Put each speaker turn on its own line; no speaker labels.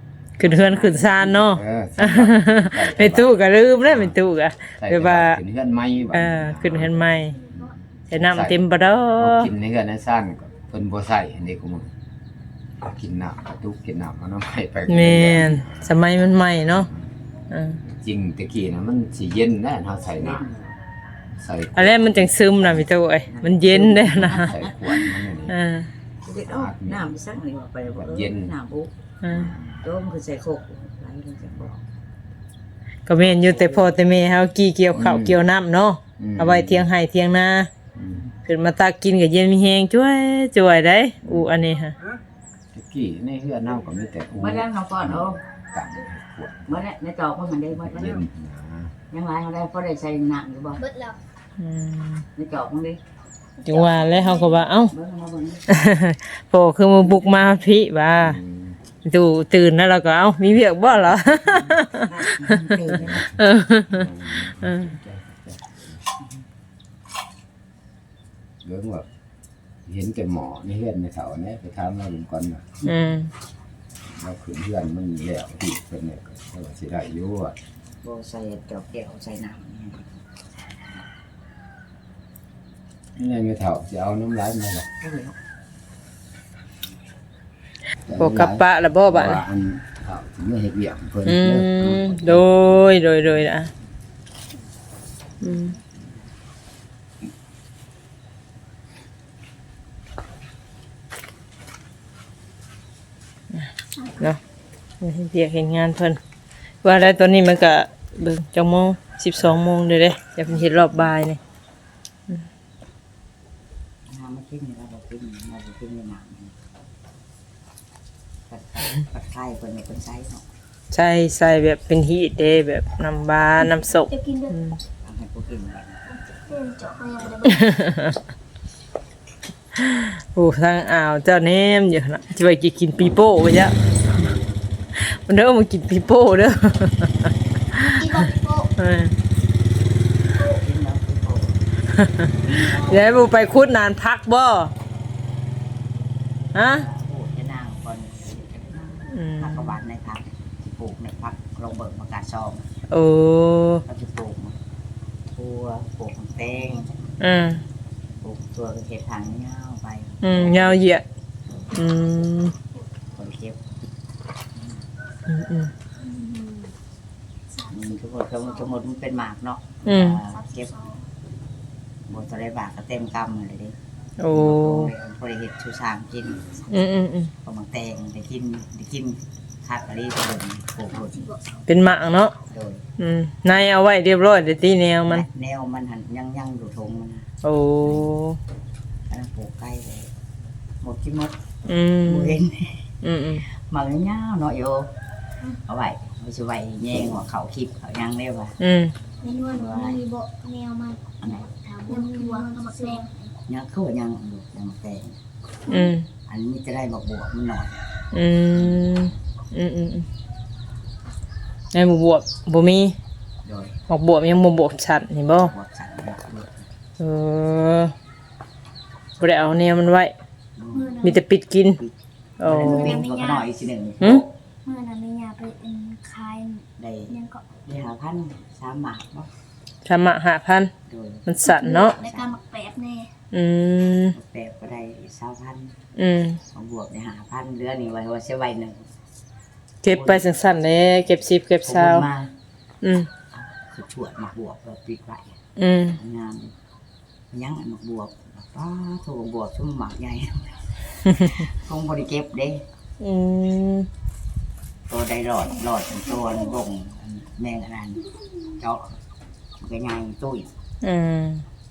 ขึ้นเฮือนขึ้นซานเนาะ
เออใส่บัตรใส่
ไม่ตู้ก็ลืมแล้วไม่ตู้ก็
ใส่
แบบว่า
ขึ้นเฮือนใหม่บัด
เออขึ้นเฮือนใหม่ใส่น้ำเต็มบ่ดอ
เอากินในเฮือนนั้นซ่านก็เพิ่นบ่ใส่อันนี้กูมื้อ เอากินน้ำกระตุกกินน้ำเอาน้ำไปไป
แม่นสมัยมันใหม่เนาะเออ
จริงตะกี้น่ะมันสิเย็นนะเฮาใส่น้ำใส่
อันแรกมันจังซึมนะพี่ตู้เอ้ยมันเย็นแน่นะ
ใส่ขวดมันนี่
อ่า
เด็ดอ้อน้ำสักหน่อยว่าไปบอกเออน้ำปุ๊บ
อ่า
โดมคือใส่โคกไหลลงจากบ่อ
ก็แม่นอยู่แต่พ่อแต่แม่เฮากี่เกี่ยวข้าวเกี่ยวน้ำเนาะ
ม
เอาไว้เที่ยงให้เที่ยงนา
อืม
ขึ้นมาตักกินก็เย็นมีแฮงช่วยช่วยได้อูอันนี้ฮะ
ตะ กี้ในเฮือนเน่าก็มีแต่อู
มาแล้วน้องก่อนโอ้
กังขวด
มาแล้วในจอกมันได้มาแล้ว
เย็นนะ
ยังไงเขาได้เพราะได้ใส่น้ำหรือบ่
เบิดแล้ว
อืม
ในจอกมันดิ
จังว่าแล้วเฮาก็ว่าเอ้า
เบิ่งมาเบิ่ง
พ่อคือมาบุกมาพี่ว่า
อืม
ดูตื่นแล้วเราก็เอ้ามีเวียกบ่เหรอ
ตื่นเลยนะ
เออเออ
เรื่องแบบ เห็นแต่หมอในเฮือนในเสาเนี่ยไปถามเราลุงก่อนว่า
อืม
เราขืนเฮือนมันแล้วที่เพิ่นเนี่ยก็ว่าสิได้อยู่อะ
บ่ใส่จอกแก้วใส่น้ำนี่
นี่ไงไม่เท่าจะเอาน้ำลายมาหรอก
ก็เลย
บ่กลับปะละบ่บะ
ว่าอันเท่าถึงไม่เฮ็ดเวียกเพิ่น
อื
เด้อ
มโดยโดยโดยนะอืม เนาะเรียกเห็นงานเพิ่นว่าได้ตอนนี้มันก็เบิ่งจังโมง12โมงเด้อเด้อย่าเพิ่นเฮ็ดรอบบ่ายนี่
น้ำมากินนี่เราบ่กินเราบ่กินในน้ำนี่ปัดปัดไข่เพิ่นเนี่ยเพิ่นใส่เนาะ
ใช่ใส่แบบเป็นฮีทเด้แบบน้ำบาน้ำสก
จะกินเด้อ
อืม
ทำให้ผู้กินแบบ
เพื่อนเจาะให้ยังไม่ได้เบิด
โอ้ทางอ่าวเจ้าเนมอยู่นะจะไปกินปีโป้ไปจ้ะมันเด้อมากินปีโป้เด้อ
กินบะโป้
เออ
กินแล้วคือโอ้
เดี๋ยวบูไปคุดนานพักบ่ฮะ
โหจะนางก่อน
อืม
ผักกระหวานในผักที่ปลูกในผักลงเบิกมากาซอม
โอ้
ก็จะปลูกมะทั่วปลูกแตง
อืม
ปลูกตัวกระเทียมทางเงาไป
อืมยาวเหยียดอืม
คนเก็บ
อืมอืม
มันทุกคนทุกคนทุกคนมันเป็นหมากเนาะ
อืม
อ่าเก็บบนทะเลบากก็เต็มกำเลยดิ
โอ้
พอได้เห็ดชูชามกิน
อืมอืมอืม
ก็มังแตงได้กินได้กิน คักอะไรตัวนึงปลูกหมด
เป็นหมักเนาะ
โดย
อืมนายเอาไว้เรียบร้อยเดี๋ยวตีแนวมัน
แนวมันหันยังยังอยู่ทงมันนะ
โอ้
อันนั้นปลูกใกล้เลยหมดที่หมด
อืม
บ่เห็น
อืมอืม
หมักเงาเนาะโยเอาไว้ไม่ใช่ไว้แยงหัวเขาคลิปเขายังเรียกว่า
เอื
ม
มนูมันมีโบะแนวมัน
อันไหน
ถามยังทัวกับหมักแดง
ยังคือว่ายังอยู่ยังแตง
อืม
อันนี้จะได้บอกบวกมันหน่อย
อืม อืมอืมอืมในหมู่บวบบ่มี
โดย
บอกบวบยังบ่บวบชัดนี่บ่
บวกสั่งบวกบวก
เออบ่ได้เอาแนวมันไว้
มือ
มี
นั้น
แต่ปิดกินโอ้
เป็นตัวก็หน่อยอีกทีหนึ่ง
หึ
มือนั้นไม่ยาไปเป็นคาย
ได้
ยังก็
ได้หาพันสามหมากเนาะ
ชามะ5,000
โดย
มันสั่นเนาะ
ในการหมักแปบแน่
อืม
แปดก็ได้สามพัน
อืม
ของบวกได้หาพันเดือนนี้ไว้ว่าเสียไว้หนึ่ง
เก็บไปสั้นๆเด้เก็บ10เก็บ
ผม
20
มา
อืม
คือชวดหมักบวกแบบปีกไว้
อืม
งามยังอันหมักบวกป้าถูกบวกชุ่มหมักใหญ่คงบริเก็บเด้
อืม
ตัวได้หลอดหลอดตัวบ่งแมงอันนั้นเจาะมันก็ใหญ่ตุ้ย
อืม